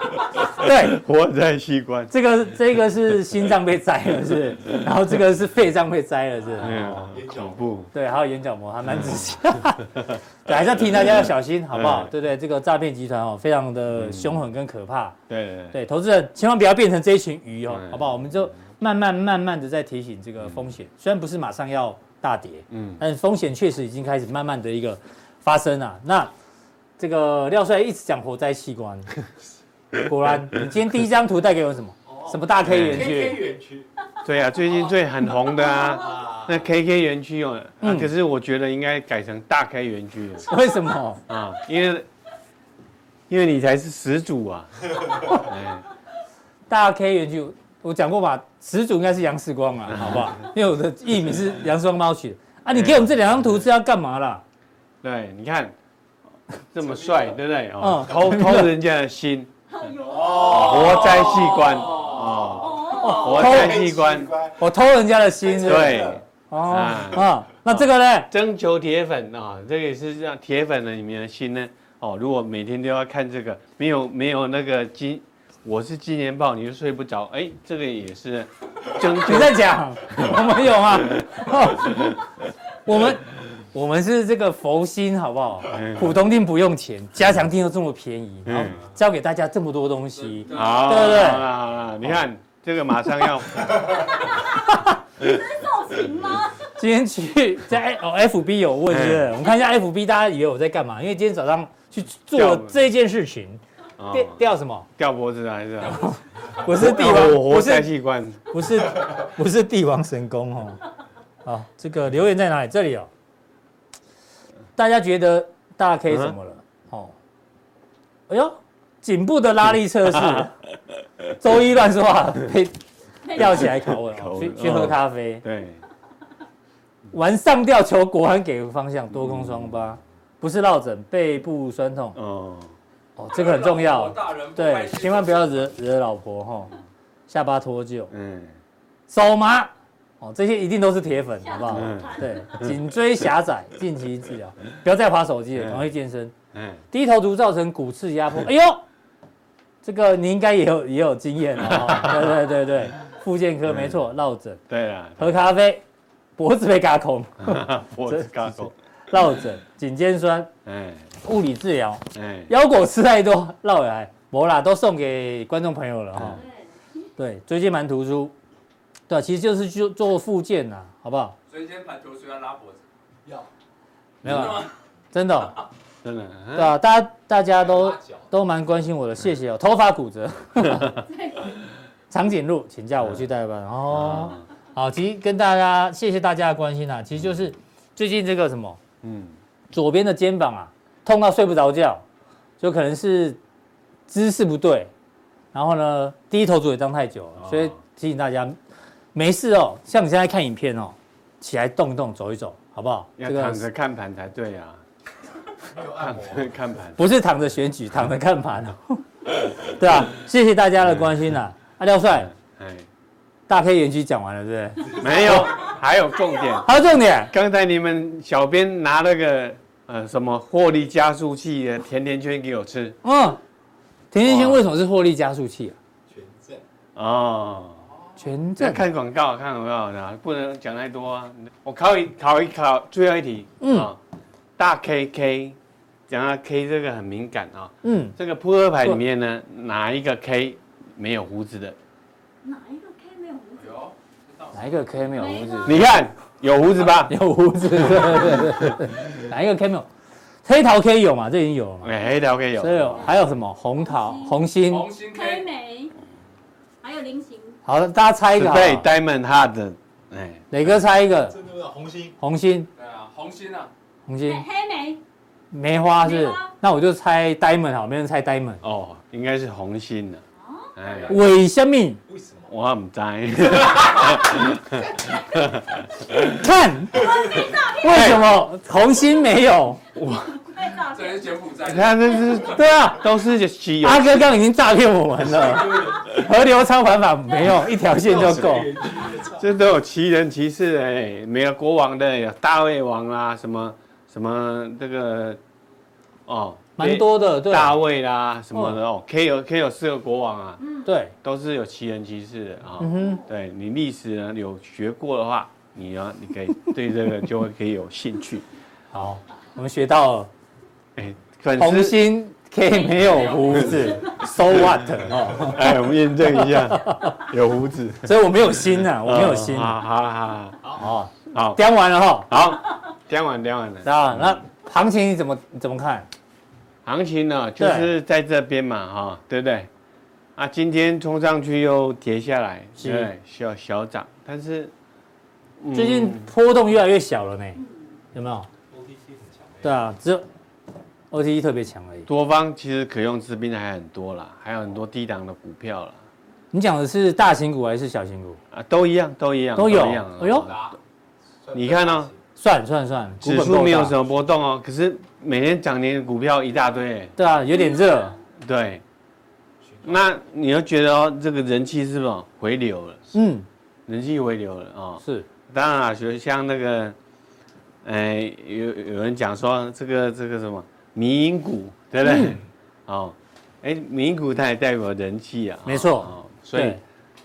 对， 活在器官。这个这个是心脏被摘了是不 是，然后这个是肺脏被摘了是不是，嗯，恐怖。对，还有眼角膜，还蛮仔细。 对，还是要提醒大家要小心，好不好？嗯对对，这个诈骗集团哦，非常的凶狠跟可怕。对对对，投资人千万不要变成这一群鱼哦，嗯好不好？我们就慢慢慢慢的在提醒这个风险，虽然不是马上要大跌，嗯，但是风险确实已经开始慢慢的一个发生啊。那这个廖帅一直讲活摘器 官，果然，你今天第一张图带给我什么？哦什么大 K 园？KK 区？园区对啊，最近最很红的啊，啊，那 KK 园区哦，啊嗯可是我觉得应该改成大 K 园区了为什么？啊，因为因为你才是始祖啊。哎大 K 园区，我讲过吧，始祖应该是杨世光嗯啊，好不好？因为我的艺名是杨世光猫取的啊。你给我们这两张图是要干嘛啦？对，你看这么帅，对不对？哦嗯，哦偷偷人家的心，哎呦，哦活摘器官哦，哦，活摘器官，我偷人家的心是不是对。哦啊啊，那这个呢？征求铁粉啊、这个也是让铁粉的里面的心呢。哦，如果每天都要看这个，没有没有那个精我是纪念报，你就睡不着，哎，这个也是争你就在讲， 我们有吗？哦我们我们是这个佛心，好不好？普通定不用钱，加强定又这么便宜，然后哎嗯教给大家这么多东西，好，对不对好了好了，啊你看这个马上要，造型吗？哦今天去在哦，FB 有哎问是不是？我们看一下 FB，大家以为我在干嘛？因为今天早上去做了这件事情，哦掉掉什么？掉脖子啊还是啊？不是帝哦王，我活不塞是器官，不是不是帝王神功哦。好，这个留言在哪里？这里哦。大家觉得大 K 怎么了？哦，哎呦，颈部的拉力测试，周一乱说话被吊起来拷问拷哦，问去去喝哦咖啡。对，玩上吊球，果然给方向，多空双八，不是落枕，背部酸痛，哦，哦，这个很重要，大人不对拍，戏千万不要惹惹老婆哈、吼下巴脱臼，嗯，手麻，哦，这些一定都是铁粉，好不好？嗯对，颈椎狭窄，近期治疗，不要再划手机了，赶快去健身。嗯，低头族造成骨刺压迫，哎呦，这个你应该也有也有经验了、哦，对对对对，复健科没错，落枕，对了，喝咖啡，脖子被嘎空，脖子高高，落枕，颈肩酸，哎物理治疗，哎，腰果吃太多落下来，没啦，都送给观众朋友了哈。对，对，椎间盘突出，对啊，其实就是去做复健呐，好不好？所以今天满头谁要拉脖子？要，没有真的啊，吗？真的哦，真的，嗯对啊，大家大家都八角都蛮关心我的，谢谢嗯哦。头发骨折， 长颈鹿，请假我嗯去代班哦。哦，好，其实跟大家谢谢大家的关心啊，其实就是最近这个什么嗯，左边的肩膀啊，痛到睡不着觉，就可能是姿势不对，然后呢，低头族也当太久了，哦所以提醒大家，没事哦，像你现在看影片哦，起来动一动，走一走，好不好？要躺着看盘才对啊，没有按躺摩，着看盘，不是躺着选举，躺着看盘哦。 对啊，谢谢大家的关心啊，阿廖帅，哎，大 K 园区讲完了，对不对？没有，还有重点，还有重点，刚才你们小编拿那个呃什么获利加速器的甜甜圈给我吃嗯，甜甜圈为什么是获利加速器啊？全正。哦，权在证，看广告看广告的，不能讲太多啊。我考一考一考，最后一题，嗯嗯，大 K K，讲到 K 这个很敏感啊、嗯，这个扑克牌里面呢，哪一个 K 没有胡子的？哪一个 K 没有胡子？有，知道哪一个 K 没有胡子？你看有胡子 吧？有胡子，对对对对，哪一个 K 没有？黑桃 K 有嘛？这已经有了嘛？哎，黑条 K 有，所以有还有什么红桃、红心？红心 K K，眉，还有菱形，好了，大家猜一个好对了。 ，Diamond Hard，哎，磊哥猜一个，真的红心红心，对啊，红心啊，红黑心，黑眉，梅花是梅花？那我就猜 diamond 好，没人猜 diamond。哦，应该是红心的，哎，为什么？为什么？我唔知。看，为什么红心没有？快照这人柬埔寨你的，看，这是对啊，都是稀有。阿哥刚刚已经诈骗我们了。河流超凡法没有一条线就够。这都有奇人奇事哎、每个国王的有大胃王啦、什么什么这个哦，蛮多的，对大卫啦什么的哦，K 有 K 有四个国王啊，对，都是有奇人奇事的啊、嗯哼，对你历史呢有学过的话，你呢你可以对这个就会可以有兴趣。 好，我们学到了。哎，粉红丝心 K 没有胡子，so what 哦，哎，我们验证一下，有 胡子，所以我没有心啊，我没有心哦啊，好好好哦，好刁完了哈，好好，点完点完了。啊，那行情你怎么你怎么看？行情呢、就是在这边嘛，哈、对不对？啊，今天冲上去又跌下来，是对不对，小小涨，但是、嗯最近波动越来越小了呢，有没有？对啊，只有 OTE 特别强而已。多方其实可用之兵还很多啦，还有很多低档的股票啦，你讲的是大型股还是小型股？啊，都一样，都一样，都有一样啊哎呦答。你看哦算算算，股指本数够没有大什。么波动哦，可是每天涨停的股票一大堆、对啊，有点热，对。那你就觉得哦，这个人气是不是回流了？嗯，人气回流了啊、哦是当然啦，学像那个，呃，嗯有有人讲说这个这个什么迷因股，对不对？哦，哎、哎，名股它也代表人气啊，没错哦所以对